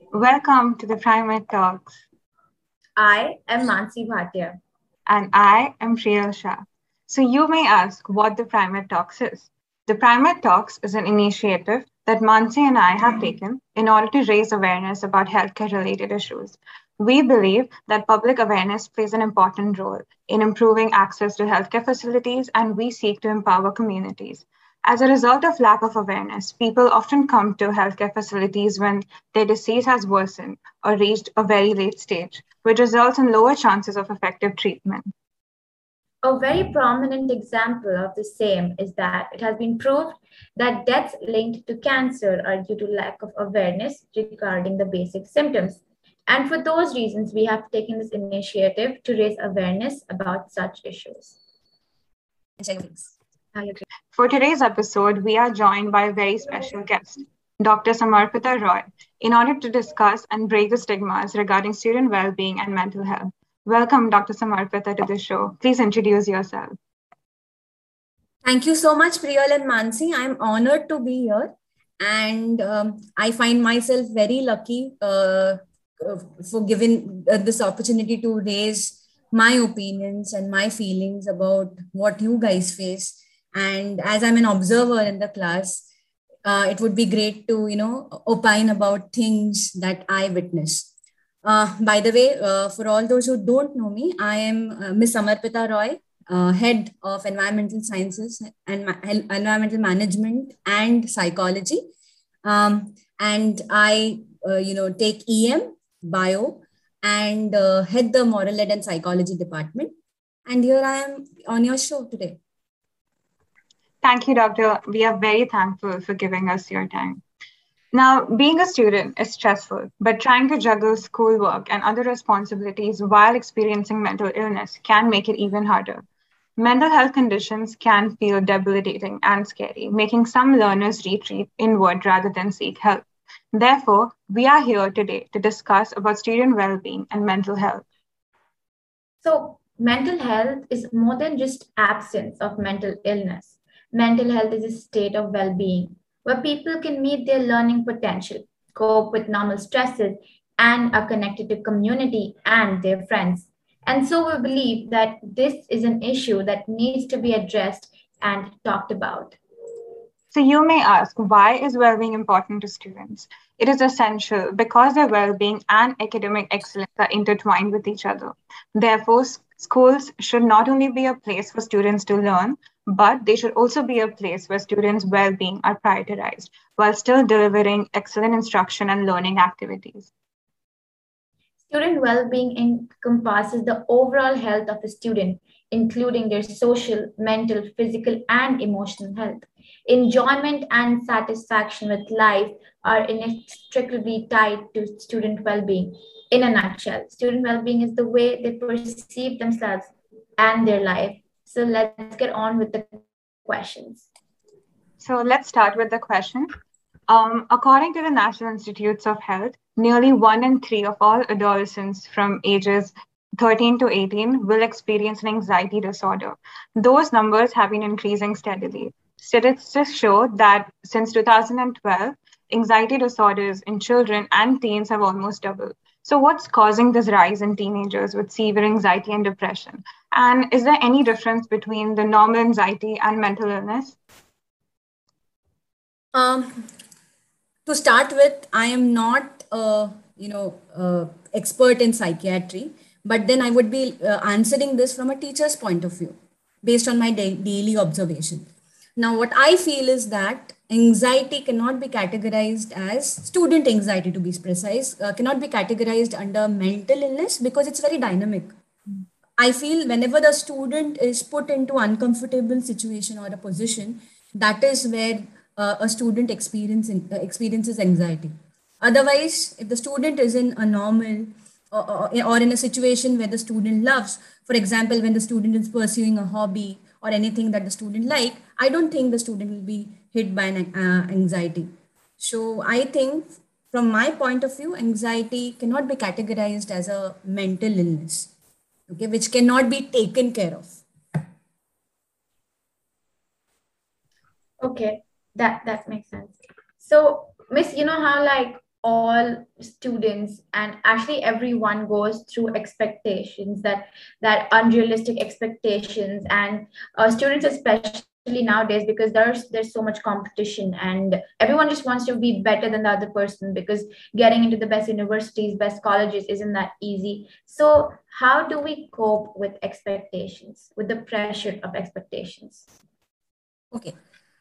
Welcome to the Prime Med Talks. I am Mansi Bhatia. And I am Priyal Shah. So you may ask what the Prime Med Talks is. The Prime Med Talks is an initiative that Mansi and I have taken in order to raise awareness about healthcare related issues. We believe that public awareness plays an important role in improving access to healthcare facilities, and we seek to empower communities. As a result of lack of awareness, people often come to healthcare facilities when their disease has worsened or reached a very late stage, which results in lower chances of effective treatment. A very prominent example of the same is that it has been proved that deaths linked to cancer are due to lack of awareness regarding the basic symptoms. And for those reasons, we have taken this initiative to raise awareness about such issues. For today's episode, we are joined by a very special guest, Dr. Samarpita Roy, in order to discuss and break the stigmas regarding student well-being and mental health. Welcome, Dr. Samarpita, to the show. Please introduce yourself. Thank you so much, Priyal and Mansi. I'm honored to be here. And um, I find myself very lucky uh, for giving uh, this opportunity to raise my opinions and my feelings about what you guys face and as i'm an observer in the class uh, it would be great to you know opine about things that i witness uh, by the way uh, for all those who don't know me i am uh, miss samarpita roy uh, head of environmental sciences and ma- environmental management and psychology. Um, and i uh, you know take em bio and head the moral ed and psychology department. And here i am on your show today Thank you, Doctor. We are very thankful for giving us your time. Now, being a student is stressful, but trying to juggle schoolwork and other responsibilities while experiencing mental illness can make it even harder. Mental health conditions can feel debilitating and scary, making some learners retreat inward rather than seek help. Therefore, we are here today to discuss about student well-being and mental health. So, mental health is more than just absence of mental illness mental health is a state of well being where people can meet their learning potential, cope with normal stresses, and are connected to community and their friends. And so we believe that this is an issue that needs to be addressed and talked about. So you may ask, why is well-being important to students? It is essential because their well-being and academic excellence are intertwined with each other. Therefore, schools should not only be a place for students to learn, but they should also be a place where students' well-being are prioritized while still delivering excellent instruction and learning activities. Student well-being encompasses the overall health of a student, including their social, mental, physical, and emotional health. Enjoyment and satisfaction with life are inextricably tied to student well-being. In a nutshell, student well-being is the way they perceive themselves and their life so let's get on with the questions. So let's start with the question. Um, according to the National Institutes of Health, nearly one in three of all adolescents from ages 13 to 18 will experience an anxiety disorder. Those numbers have been increasing steadily. Statistics show that since 2012, anxiety disorders in children and teens have almost doubled. So, what's causing this rise in teenagers with severe anxiety and depression? And is there any difference between the normal anxiety and mental illness? Um, to start with, I am not, uh, you know, uh, expert in psychiatry, but then I would be uh, answering this from a teacher's point of view, based on my da- daily observation. Now, what I feel is that anxiety cannot be categorized as student anxiety to be precise uh, cannot be categorized under mental illness because it's very dynamic. I feel whenever the student is put into uncomfortable situation or a position that is where uh, a student experience uh, experiences anxiety. Otherwise if the student is in a normal or, or, or in a situation where the student loves for example when the student is pursuing a hobby or anything that the student like i don't think the student will be hit by an, uh, anxiety. So I think from my point of view, anxiety cannot be categorized as a mental illness, okay, which cannot be taken care of. Okay, that that makes sense. So, Miss, you know how like all students and actually everyone goes through expectations that that unrealistic expectations. And uh, students especially nowadays because there's there's so much competition and everyone just wants to be better than the other person because getting into the best universities best colleges isn't that easy. So how do we cope with expectations with the pressure of expectations? Okay